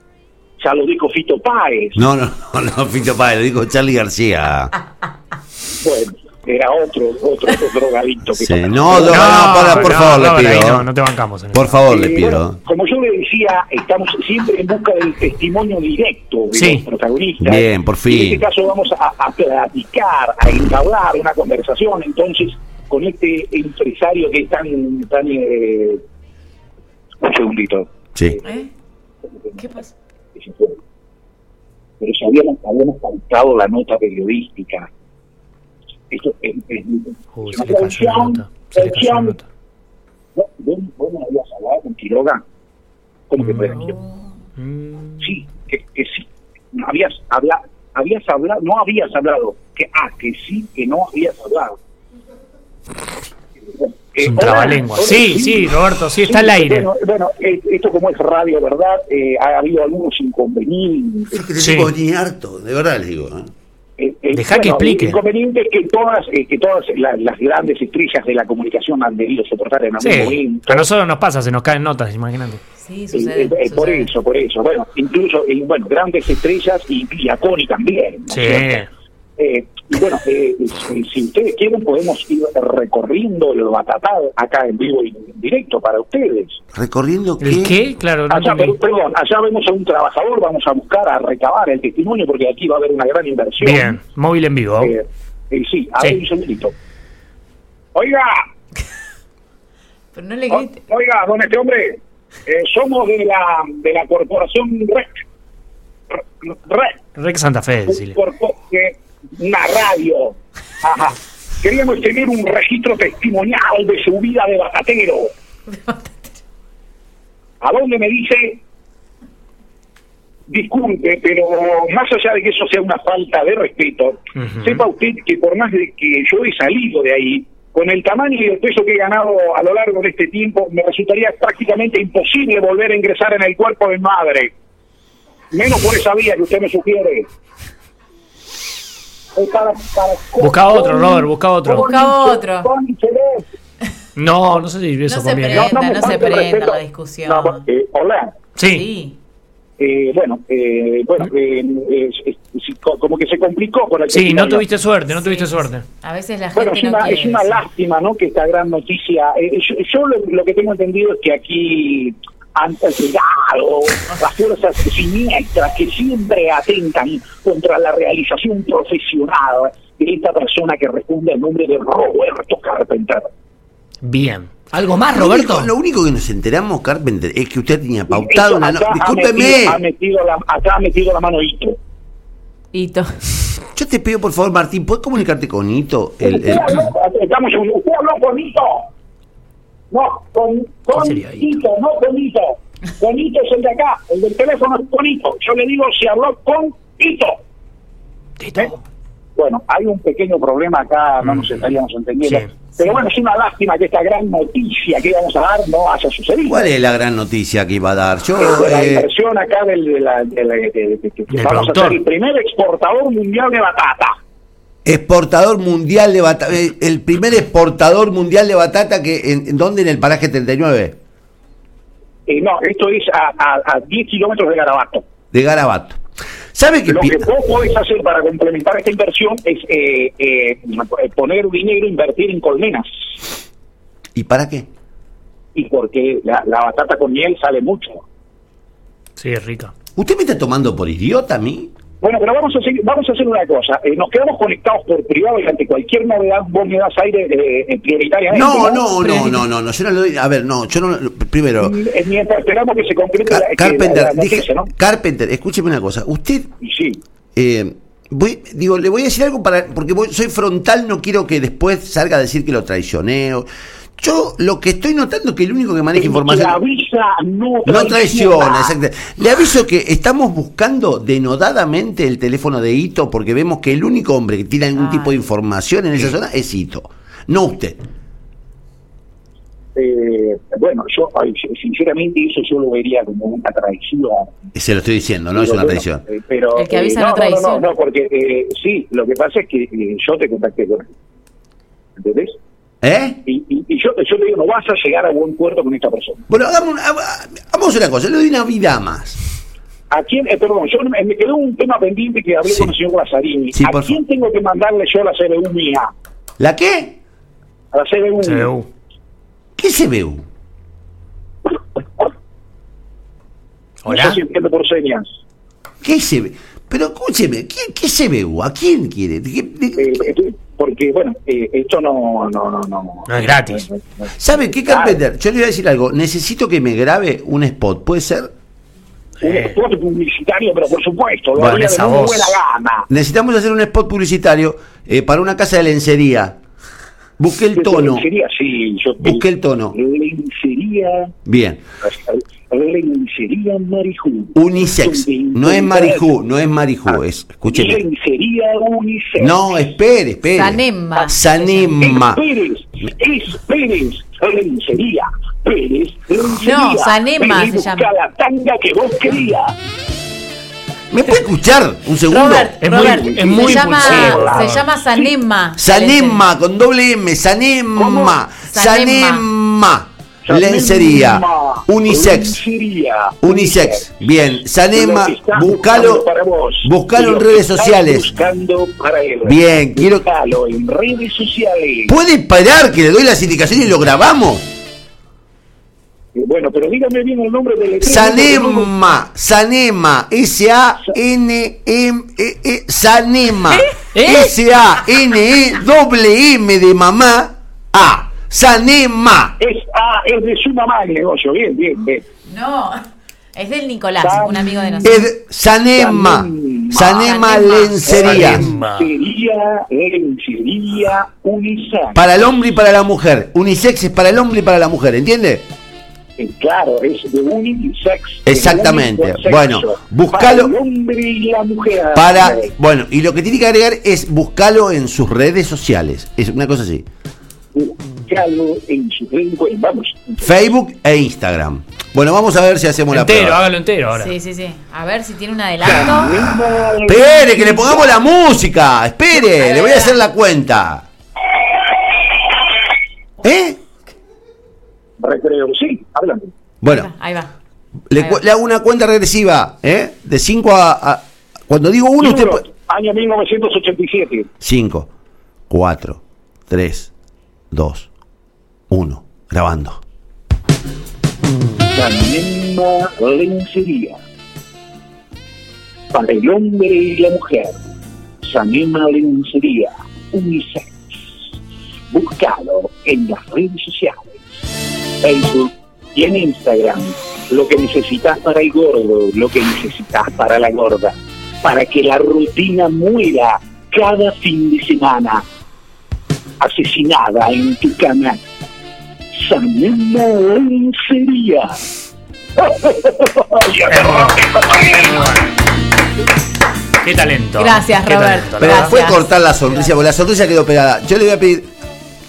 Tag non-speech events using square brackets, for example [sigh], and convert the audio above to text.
ya lo dijo Fito Páez. No, no, no, no, [laughs] Fito Páez, lo dijo Charlie [laughs] García. Bueno, era otro, otro, otro drogadicto. Que Sí, no, no, no, por, por no, favor, no, le ahí pido. No, no te bancamos en Por eso. favor, le Eh, pido. bueno, como yo le decía, estamos siempre en busca del testimonio directo de Sí. los protagonistas. Bien, por fin. Y En este caso vamos a, a platicar, a entablar una conversación, entonces, con este empresario que es tan... tan eh, Un segundito. Sí. ¿Eh? ¿Qué pasa? que se fue. Pero ya habíamos, habíamos pautado la nota periodística. Esto es... es- Uy, es se una le cayó la traducción, nota. Se le cayó la traducción. nota. ¿No? ¿Vos, vos no habías hablado con Quiroga? ¿Cómo que no era Quiroga? Mm. Sí, que- habla, habías hablado, no habías hablado, que ah, que sí, que no habías hablado. Es Eh, un hola, trabalengua. hola, Sí, sí, Roberto, sí, está al aire. Bueno, bueno, eh, esto como es radio, ¿verdad? Eh, ha habido algunos inconvenientes. Es que te Sí. digo, ni harto, de verdad les digo. ¿eh? Eh, eh, Dejá que explique. El inconveniente es que todas, eh, que todas la- las grandes estrellas de la comunicación han debido soportar en algún Sí, momento. a nosotros nos pasa, se nos caen notas, imagínate. Sí, Eh, sucede. eh, eh, por sucede. eso, por eso. Bueno, incluso, eh, bueno, grandes estrellas y, y a Connie también. ¿no es Sí. cierto? Eh, y bueno, eh, si, si ustedes quieren podemos ir recorriendo el Batatá acá en vivo y en directo para ustedes. ¿Recorriendo ¿El qué? Claro, no Allá, entendí. per- perdón, allá vemos a un trabajador, vamos a buscar a recabar el testimonio porque aquí va a haber una gran inversión. Bien, móvil en vivo. Eh, eh, sí, a Sí. ver un segundito. Oiga, Pero no le o- grite. oiga, don este hombre, eh, somos de la, de la corporación REC. R- REC. Rex Santa Fe, decirle. por po- que una radio. Ajá. Queríamos tener un registro testimonial de su vida de batatero. ¿A dónde me dice? Disculpe, pero más allá de que eso sea una falta de respeto, Ujú. sepa usted que por más de que yo he salido de ahí, con el tamaño y el peso que he ganado a lo largo de este tiempo, me resultaría prácticamente imposible volver a ingresar en el cuerpo de madre. Menos por esa vía que usted me sugiere. Es para- para- Busca otro, Robert, busca otro. Busca otro. Con- con- No, no sé si eso No se conviene. prenda, me no falta se el prenda respeto. la discusión. No, eh, hola. Sí, Sí. Eh, bueno, eh, bueno eh, eh, eh, sí, co- como que se complicó con el sí, no testimonio. tuviste suerte, no tuviste Sí, suerte. A veces la Bueno, gente es no una, quiere. es una decir. lástima, ¿no? Que esta gran noticia. eh, yo yo lo, lo que tengo entendido es que aquí han llegado las fuerzas siniestras que siempre atentan contra la realización profesional de esta persona que responde al nombre de Roberto Carpenter. Bien. ¿Algo más, Lo único- Lo único que nos enteramos, Carpenter, es que usted tenía pautado Eso una no- acá ha metido- ha Discúlpeme. metido la- acá ha metido la mano Ito. Hito. Yo te pido, por favor, Martín, ¿puedes comunicarte con Ito? El- Usted el- habló- estamos en- usted habló con Ito. No, con, con sería Ito? Ito, no con Ito. Con Ito es el de acá, el del teléfono es con Ito. Yo le digo si habló con Ito. ¿Eh? Bueno, hay un pequeño problema acá, Mm. no nos estaríamos entendiendo. Sí. Pero bueno, es una lástima que esta gran noticia que íbamos a dar no haya sucedido. ¿Cuál es la gran noticia que iba a dar? Yo, De la eh, inversión acá del, de la- de la- de- de- de- que Del vamos productor. a ser el primer exportador mundial de batata. exportador mundial de batata, el primer exportador mundial de batata que en, en dónde en el paraje 39 Eh, no, esto es a, a- a 10 kilómetros de Garabato. de Garabato. ¿Sabe qué Lo pi- que vos podés hacer para complementar esta inversión es eh, eh, poner dinero, e invertir en colmenas. ¿Y para qué? Y porque la, la batata con miel sale mucho. Sí, es rica. ¿Usted me está tomando por idiota a mí? Bueno, pero vamos a hacer, vamos a hacer una cosa. Eh, nos quedamos conectados por privado y ante cualquier novedad vos me das aire eh, eh, prioritariamente. No, no, no, no, no, no, yo no le doy, a ver, no, yo no, lo- primero, Mm, eh, Mientras esperamos que se concrete Car- la, que la- la Carpenter, dije- noticia, ¿no? Carpenter, escúcheme una cosa, usted, Y sí. eh, voy- digo, le voy a decir algo para, porque voy- soy frontal, no quiero que después salga a decir que lo traicioneo. Yo lo que estoy notando es que el único que maneja El información... que avisa no No traiciona, exacto. Le aviso que estamos buscando denodadamente el teléfono de Ito porque vemos que el único hombre que tiene algún Ah. tipo de información en esa zona es Ito, no usted. Eh, bueno, yo ay, sinceramente eso yo lo vería como una traición. Se lo estoy diciendo, no es Digo, una bueno, traición. eh, pero, El que avisa no no, no, no, traiciona. no, porque eh, sí, lo que pasa es que eh, yo te contacté con él. ¿Entendés? ¿Eh? Y, y- y yo, yo te digo, no vas a llegar a buen puerto con esta persona. Bueno, hagamos una, haga- hagamos una cosa, le doy una vida más. ¿A quién? eh, perdón, yo me me quedó un tema pendiente que hablé Sí. con el señor Guasarini. Sí, ¿A por quién tengo que mandarle yo la CBU mía? ¿La qué? A la CBU. CBU. ¿Qué CBU? No Hola. sé si entiendo por señas. ¿Qué CBU? Pero escúcheme, ¿qué, qué CBU? ¿A quién quiere? ¿De qué- de- Eh, eh, porque, bueno, eh, esto no, no, no, no. No es gratis. ¿Sabe qué, Carpenter? Yo le voy a decir algo, necesito que me grabe un spot, ¿puede ser? Un Eh. spot publicitario, pero por supuesto, lo Bueno, haría de esa muy voz. buena gana. Necesitamos hacer un spot publicitario eh, para una casa de lencería. Busqué el tono. Lencería, sí. Yo, Busqué el tono. Lencería. Bien. lencería Marijú. Unisex. No es Marijú, no es Ah, Marijú. Es, escúcheme. Lencería unisex. No, espere, espere. Sanemba. Sanemba. Es Pérez, es Pérez, lencería. Pérez, lencería. No, Sanema Vení, se busca llama. la tanga que vos querías. ¿Me puede escuchar un segundo? Robert, Es muy- Robert, es muy se, llama, impulsivo, se Robert. llama Sanema. Sanemma, con doble M, Sanemma. Sanemma. Lencería. Sanemba, Unisex. Lencería. Unisex. Bien. Sanemma, Lo que estás buscalo. buscando para vos. Buscalo Lo en que redes estás sociales. Buscando para él. Bien, quiero. Buscalo en redes sociales. ¿Puede parar que le doy las indicaciones y lo grabamos? Eh, Bueno, pero dígame bien el nombre del equipo. Sanema, Sanema, S-A-N-M-E, E Sanema, ¿Eh? S-A-N-E-M E de mamá, A, Sanema, Es, ah, es de su mamá el negocio. Bien, bien, bien. No, es del Nicolás, San- un amigo de nosotros. Ed- Sanema, Sanema Sanema. Lencería, Sanemma. Sería, eh, lencería, unisex. para el hombre y para la mujer, unisex es para el hombre y para la mujer, ¿entiende? Eh, Claro, es de unisex. Exactamente. de unisex. Bueno, buscalo- Para el hombre y la mujer. Para, Eh, bueno, y lo que tiene que agregar es buscalo en sus redes sociales, es una cosa así, Buscalo en su Facebook. Vamos. Facebook e Instagram. Bueno, vamos a ver si hacemos la Entero, prueba. hágalo entero ahora. Sí, sí, sí. A ver si tiene un adelanto. Espere, que le pongamos la música. Espere, le voy a hacer la cuenta. ¿Eh? Recreo, sí, hablando. Bueno, Ahí va. le, cu- le hago una cuenta regresiva, ¿eh? De 5 a, a- Cuando digo 1, usted puede... Año 1987. 5, 4, 3, 2, 1. Grabando. La misma lencería. Para el hombre y la mujer. Sanema Lencería. Unisex. Búscalo en las redes sociales. Facebook y en Instagram. Lo que necesitas para el gordo, lo que necesitas para la gorda. Para que la rutina muera cada fin de semana. Asesinada en tu cama. Sanema [laughs] Lencería. Qué talento. Gracias, Qué Robert. talento, la Pero verdad. Gracias. después cortar la sonrisa, Gracias. porque la sonrisa quedó pegada. Yo le voy a pedir...